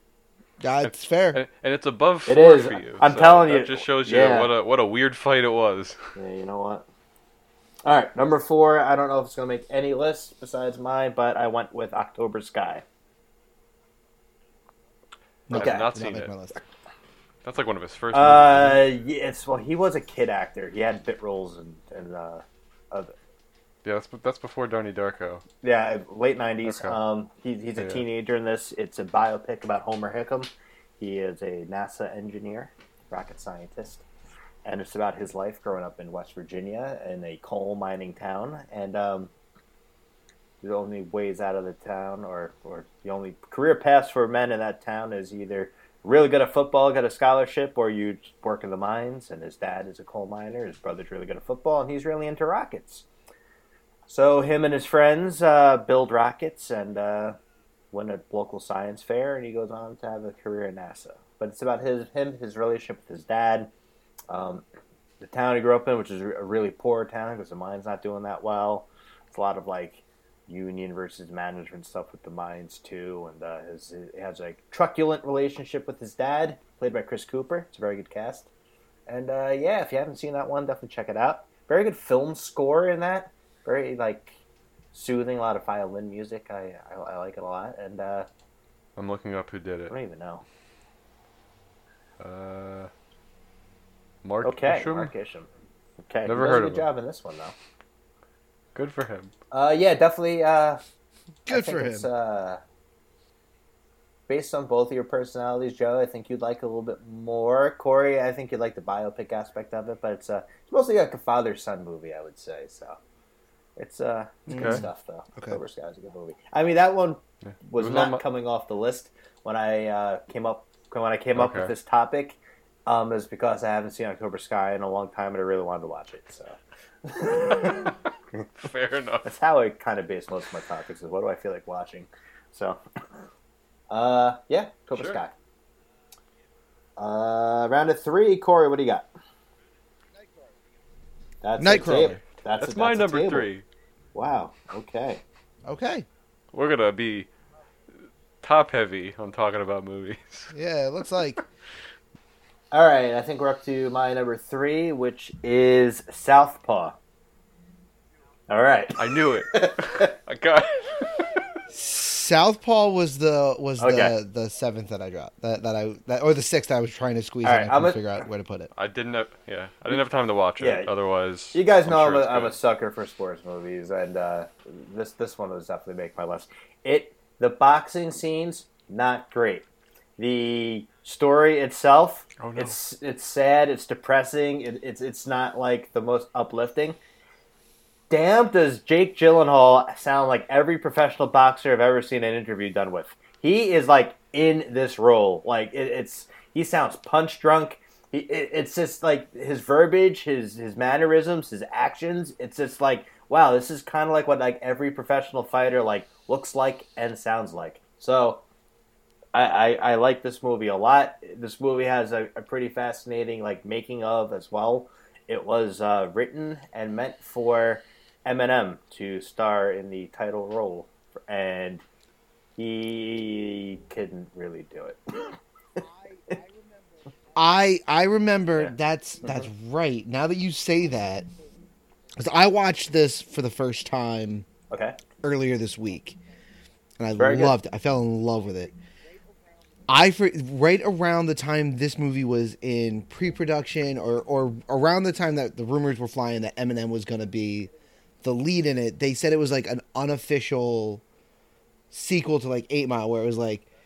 That's fair. And, and it's above It four is. for you. I'm so telling that you. just shows you Yeah. what a what a weird fight it was. Yeah, you know what? All right, number four. I don't know if it's going to make any list besides mine, but I went with October Sky. I've Okay. not Did seen make it. my list. That's like one of his first. movies. Uh, yes. Well, he was a kid actor. He had bit roles and and uh, other, Yeah, that's that's before Donnie Darko. yeah, late nineties. Okay. Um, he, he's a Yeah. teenager in this. It's a biopic about Homer Hickam. He is a NASA engineer, rocket scientist, and it's about his life growing up in West Virginia in a coal mining town. And um, the only ways out of the town, or or the only career paths for men in that town, is either really good at football, get a scholarship, or you work in the mines. And his dad is a coal miner. His brother's really good at football, and he's really into rockets. So him and his friends uh, build rockets and uh, win a local science fair, and he goes on to have a career in NASA. But it's about his him his relationship with his dad, um, the town he grew up in, which is a really poor town because the mine's not doing that well. It's a lot of like union versus management stuff with the mines too, and uh, his, he has a truculent relationship with his dad, played by Chris Cooper. It's a very good cast. And uh, yeah, if you haven't seen that one, definitely check it out. Very good film score in that. Very like soothing, a lot of violin music. I I, I like it a lot. And uh, I'm looking up who did I it. don't even know. Uh, Mark Okay, Isham? Mark Isham. Okay, Never he does heard a of good him. job in this one though. Good for him. Uh, yeah, definitely. Uh, I Good think for him. it's, Uh, based on both of your personalities, Joe, I think you'd like a little bit more. Corey, I think you'd like the biopic aspect of it, but it's, uh, it's mostly like a father son movie, I would say. So it's, uh, it's good Okay. stuff, though. Okay. Cobra Sky's a good movie. I mean, that one Yeah. was, It was not on my- coming off the list when I uh, came up when I came up Okay. with this topic. Um, is because I haven't seen October Sky in a long time, and I really wanted to watch it. So Fair enough. that's how I kind of base most of my topics is what do I feel like watching. So, uh, yeah, Cobra Sure. Sky. Uh, round of three, Corey, what do you got? That's a Nightcrawler. table. That's, a- That's my a number table. three. Wow. Okay. Okay. We're gonna be top heavy on talking about movies. Yeah, it looks like All right. I think we're up to my number three, which is Southpaw. All right. I knew it. I got. Southpaw was the was Okay. the the seventh that I dropped that, that I that, or the sixth I was trying to squeeze All right, in. I I'm couldn't a- figure out where to put it. I didn't have. Yeah, I didn't have time to watch it. Yeah. Otherwise, You guys I'm know sure I'm, it's a, I'm a good. sucker for sports movies, and uh, this this one was definitely make my list. It the boxing scenes not great. The story itself, Oh, no. it's it's sad, it's depressing, it, it's it's not like the most uplifting. Damn, does Jake Gyllenhaal sound like every professional boxer I've ever seen an interview done with? He is like in this role. Like it, it's he sounds punch drunk. He, it, it's just like his verbiage, his his mannerisms, his actions. It's just like wow, this is kind of like what like every professional fighter like looks like and sounds like. So I, I, I like this movie a lot. This movie has a, a pretty fascinating like making of as well. It was uh, written and meant for Eminem to star in the title role, and he couldn't really do it. I I remember Yeah. Mm-hmm. that's that's right. Now that you say that, 'cause I watched this for the first time Okay, earlier this week, and I Very good. loved it. I fell in love with it. I for, right around the time this movie was in pre-production, or or around the time that the rumors were flying that Eminem was going to be the lead in it, they said it was like an unofficial sequel to like Eight Mile, where it was like